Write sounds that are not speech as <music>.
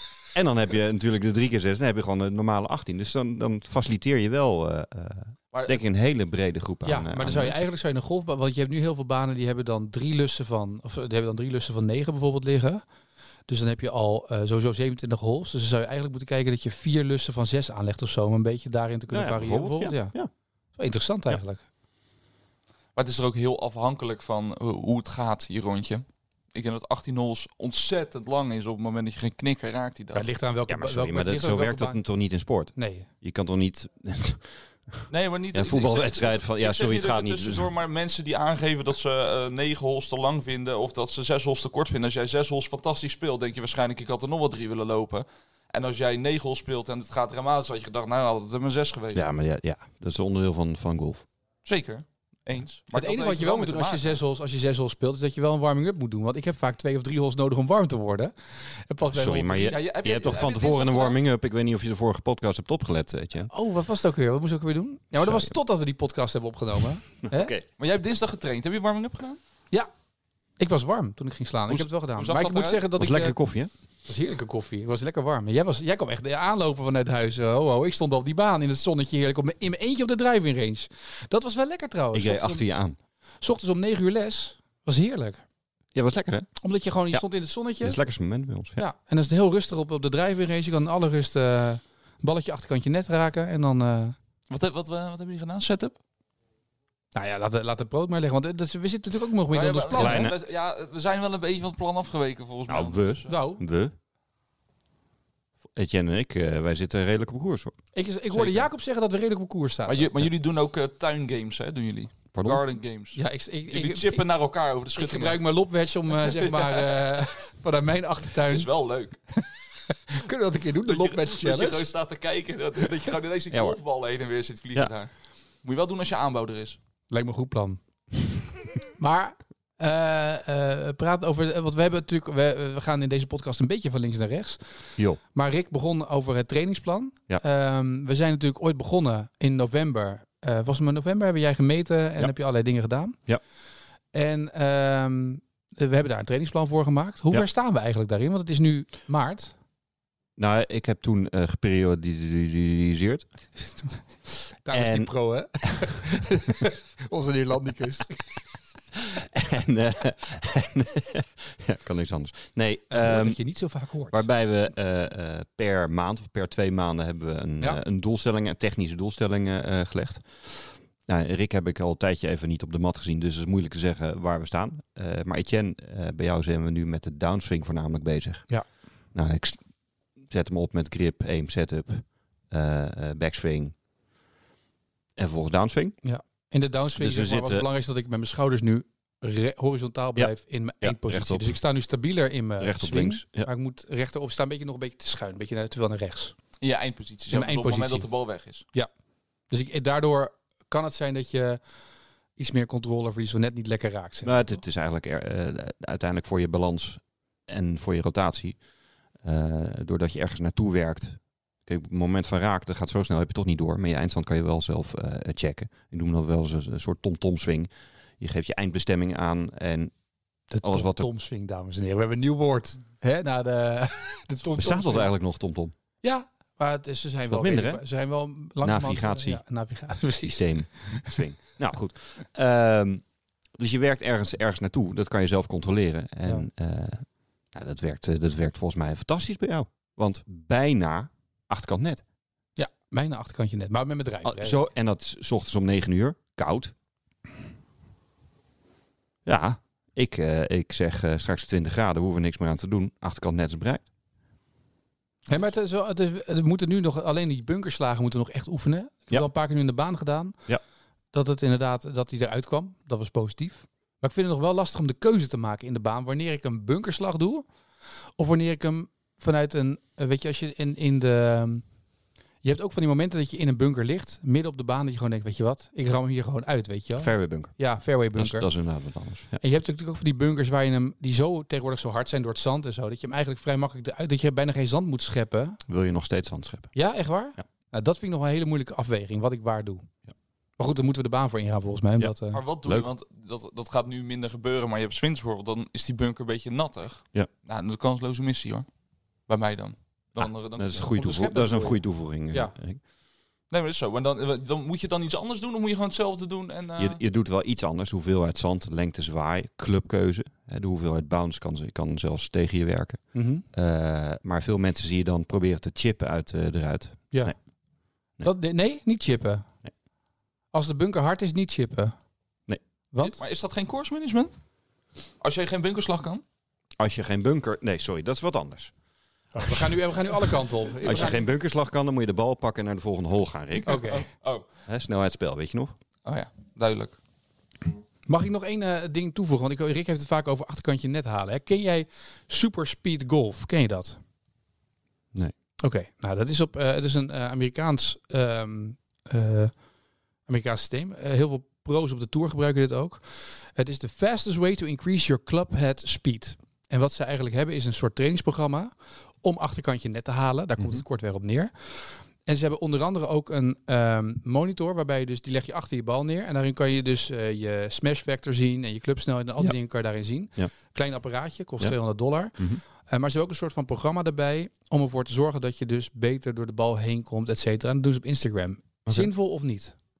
en dan heb je natuurlijk de drie keer zes, dan heb je gewoon een normale 18. Dus dan, dan faciliteer je wel, eh, eh, Maar- denk ik, een hele brede groep aan. Ja, eh, maar aan dan zou je mensen. eigenlijk zou je een golfbaan, want je hebt nu heel veel banen die hebben dan drie lussen van, of eh, die hebben dan drie lussen van negen bijvoorbeeld liggen. Dus dan heb je al eh, sowieso 27 holes. Dus dan zou je eigenlijk moeten kijken dat je vier lussen van zes aanlegt of zo, om een beetje daarin te kunnen Nou ja, variëren. Bijvoorbeeld, ja. ja. Wel Interessant eigenlijk. Maar het is er ook heel afhankelijk van ho- hoe het gaat, je rondje. Ik denk dat 18 holes ontzettend lang is op het moment dat je geen knikker raakt die Ja, dag. het ligt aan welke Ja, maar ba- sorry, welke- maar het dat, ligt zo aan welke werkt dat baan- toch niet in sport? Nee. Je kan toch <laughs> niet nee, maar niet een voetbalwedstrijd van... Ja, sorry, het gaat niet. Dus- Tussendoor, maar mensen die aangeven dat ze eh, negen holes te lang vinden of dat ze zes holes te kort vinden. Als jij zes holes fantastisch speelt, denk je waarschijnlijk ik had er nog wel drie willen lopen. En als jij negen holes speelt en het gaat dramatisch, had je gedacht, nou dan had het er maar zes geweest. Ja, maar ja, ja, dat is onderdeel van, van golf. Zeker, eens. Maar Maar het dat enige heeft wat je er wel moet met doen te als je, maken. zes holes, als je zes holes speelt, is dat je wel een warming-up moet doen. Want ik heb vaak twee of drie holes nodig om warm te worden. En pas bij Sorry, hol maar je, Ja, je- heb je, je- hebt toch heb van je tevoren een dinsdag gedaan? warming-up? Ik weet niet of je de vorige podcast hebt opgelet, weet je. Oh, wat was het ook weer? Wat moest ik ook weer doen? Ja, maar dat was Sorry. totdat we die podcast hebben opgenomen. Maar jij hebt dinsdag getraind. Heb je warming-up gedaan? Ik was warm toen ik ging slaan. Hoe ik heb het wel hoe gedaan. zag Maar ik dat moet eruit? zeggen Dat dat was ik... eh, lekkere koffie, hè? het was heerlijke koffie. Het was lekker warm. En Jij, was, jij kwam echt aanlopen vanuit huis. Eh, Ho, ho, ik stond op die baan in het zonnetje heerlijk op mijn, in mijn eentje op de driving range. Dat was wel lekker trouwens. Ik reed Ochtends achter je aan. om- Ochtends om negen uur les. Was heerlijk. Ja, was lekker, hè? Omdat je gewoon, je Ja. stond in het Dat zonnetje. is het lekkerste moment bij ons. Ja. Ja, en dan is het heel rustig op, op de driving range. Je kan in alle rust eh, een balletje achterkantje net raken. En dan... eh, Wat, wat, wat, wat hebben jullie gedaan? Setup? nou ja, laat, de- laat de brood maar liggen. Want eh, dat is- we zitten natuurlijk ook nog Nou midden ja, in ons maar- plan. hè? Kleine. we- Ja, we zijn wel een beetje van het plan afgeweken volgens Nou, mij. we. Dus, eh, Nou, We, Etienne en ik, eh, wij zitten redelijk op koers, hoor. ik, ik hoorde Zeker. Jacob zeggen dat we redelijk op koers staan. Maar, ju- maar jullie doen ook eh, tuingames, hè? Doen jullie? Pardon? Garden games. ja, ik, ik, jullie ik, chippen naar elkaar over de Ik schutting. gebruik mijn lopwedge om eh, zeg <laughs> maar eh, vanuit mijn achtertuin. Dat is wel leuk. Kunnen Dus we dat een keer doen? De Dat je- lopwedge Dat je gewoon challenge. staat te kijken. Dat, dat je gewoon ineens die Ja, hoor. golfbal heen en weer zit vliegen Ja. daar. Moet je wel doen als je aanbouw er is. Lijkt me een goed plan. <laughs> maar eh, eh, praat over, eh, want we hebben natuurlijk, we, we gaan in deze podcast een beetje van links naar rechts. Jo. Maar Rick begon over het trainingsplan. Ja. Ehm, we zijn natuurlijk ooit begonnen in november. Eh was het maar november hebben jij gemeten en Ja. heb je allerlei dingen gedaan. Ja. En ehm, we hebben daar een trainingsplan voor gemaakt. Hoe Ja. ver staan we eigenlijk daarin? Want het is nu maart. Nou, ik heb toen eh geperiodiseerd. Daar is die En- pro, hè? <laughs> Onze Nederlandicus. <laughs> en, eh, <laughs> ja, kan niks anders. Nee, ehm, dat je niet zo vaak hoort. Waarbij we eh, eh, per maand of per twee maanden hebben we een, Ja. eh, een doelstelling, een technische doelstelling eh, eh, gelegd. Nou, Rick heb ik al een tijdje even niet op de mat gezien, dus het is moeilijk te zeggen waar we staan. Eh, maar Etienne, eh, bij jou zijn we nu met de downswing voornamelijk bezig. Ja. Nou, ik s- zet hem op met grip, aim, setup, eh, eh, backswing en vervolgens downswing. In de downswing Dus zeg maar, was we het zitten- belangrijkste dat ik met mijn schouders nu re- horizontaal blijf in mijn Ja, eindpositie. rechtop. Dus ik sta nu stabieler in mijn Recht op Eh, swing, links. Ja. Maar ik moet rechterop staan, een beetje nog een beetje te schuin. Een beetje naar, terwijl naar rechts. In je eindpositie. In Zelfs mijn op het moment dat de eindpositie. bal weg is. Dus ik, daardoor kan het zijn dat je iets meer controle verliest, of net niet lekker raakt. zeg Nou, maar, het, het is eigenlijk eh, eh, uiteindelijk voor je balans en voor je rotatie. eh, doordat je ergens naartoe werkt. Kijk, op het moment van raak, dat gaat zo snel, heb je toch niet door. Maar je eindstand kan je wel zelf eh, checken. Ik noem dat wel eens een, een soort tom-tom swing. Je geeft je eindbestemming aan en de alles tom, wat er- tom swing, dames en heren. We hebben een nieuw woord. Hè? Na de, de tom, bestaat dat eigenlijk nog tom-tom Ja, maar het is, ze zijn Wat wel minder, redelijk- ze zijn wel langzamerhand- Navigatie. Ja, navigatie, precies. systeem swing. nou goed. Ehm, dus je werkt ergens, ergens naartoe. Dat kan je zelf controleren. En eh, nou, dat, werkt, eh, dat werkt volgens mij fantastisch bij jou. Want bijna achterkant net. Ja, bijna achterkantje net, maar met mijn drijver. Oh, hè. zo, en dat is 's ochtends om 9 uur, koud. Ja, ik, eh, ik zeg eh, straks 20 graden, hoeven we niks meer aan te doen. Achterkant net is bereikt. Hé, maar het, is wel- het, is- het moeten nu nog alleen die bunkerslagen moeten nog echt oefenen. Ik heb Ja. wel een paar keer nu in de baan gedaan. Ja. Dat het inderdaad dat hij eruit kwam. Dat was positief. Maar ik vind het nog wel lastig om de keuze te maken in de baan wanneer ik een bunkerslag doe of wanneer ik hem vanuit een eh, weet je als je in, in de Je hebt ook van die momenten dat je in een bunker ligt, midden op de baan, dat je gewoon denkt, weet je wat, ik ram hier gewoon uit, weet je wel. Fairway bunker. ja, fairway Dat is, bunker. dat is inderdaad wat anders. Ja. En je hebt natuurlijk ook van die bunkers waar je hem, die zo tegenwoordig zo hard zijn door het zand en zo, dat je hem eigenlijk vrij makkelijk eruit, dat je bijna geen zand moet scheppen. Wil je nog steeds hand scheppen? Ja, echt waar? Ja. Nou, dat vind ik nog een hele moeilijke afweging, wat ik waar doe. Ja. Maar goed, daar moeten we de baan voor ingaan volgens mij. Omdat, eh, Maar wat doe Leuk. je? Want dat, dat gaat nu minder gebeuren. Maar je hebt Swings World, dan is die bunker een beetje nattig. Ja. Nou, dat is kansloze missie hoor. Bij mij dan. dan, eh, dan Dat is een goede, toevoeging. scheppen dat is een bedoel goede toevoeging. Ja. eh, Henk. Nee, maar dat is zo. Maar dan, eh, dan moet je dan iets anders doen? Of moet je gewoon hetzelfde doen? En, Ah. eh, Je, je doet wel iets anders. Hoeveelheid zand, lengte zwaai, clubkeuze. Hè, De hoeveelheid bounce kan, ze- kan zelfs tegen je werken. mhm. Eh, maar veel mensen zie je dan proberen te chippen uit, eh, eruit. Dat, nee, nee, niet chippen. Nee. Als de bunker hard is, niet chippen. Nee. Want? Maar is dat geen course management? Als jij geen bunkerslag kan? Als je geen bunker... Nee, sorry, dat is wat anders. We gaan, nu, we gaan nu alle kanten op. We Als je gaan- geen bunkerslag kan, dan moet je de bal pakken en naar de volgende hole gaan, Rick. Oké. Oh, Hè, snelheidsspel, weet je nog? oh ja, duidelijk. Mag ik nog één eh, ding toevoegen? Want ik, Rick heeft het vaak over achterkantje net halen. Hè. Ken jij Super Speed Golf? Ken je dat? Nee. Oké, nou dat is, op, eh, het is een eh, Amerikaans, ehm, eh, Amerikaans systeem. Eh, heel veel pro's op de tour gebruiken dit ook. Het is de fastest way to increase your clubhead speed. En wat ze eigenlijk hebben is een soort trainingsprogramma om achterkantje net te halen. Daar komt het kort weer op neer. En ze hebben onder andere ook een ehm, monitor waarbij je dus die leg je achter je bal neer. En daarin kan je dus eh, je smash factor zien en je clubsnelheid en al die dingen kan je daarin zien. Ja. Klein apparaatje, kost Ja. 200 dollar. Mhm. Eh, maar ze hebben ook een soort van programma erbij om ervoor te zorgen dat je dus beter door de bal heen komt, et cetera. En dat doen ze op Instagram. Zinvol of niet?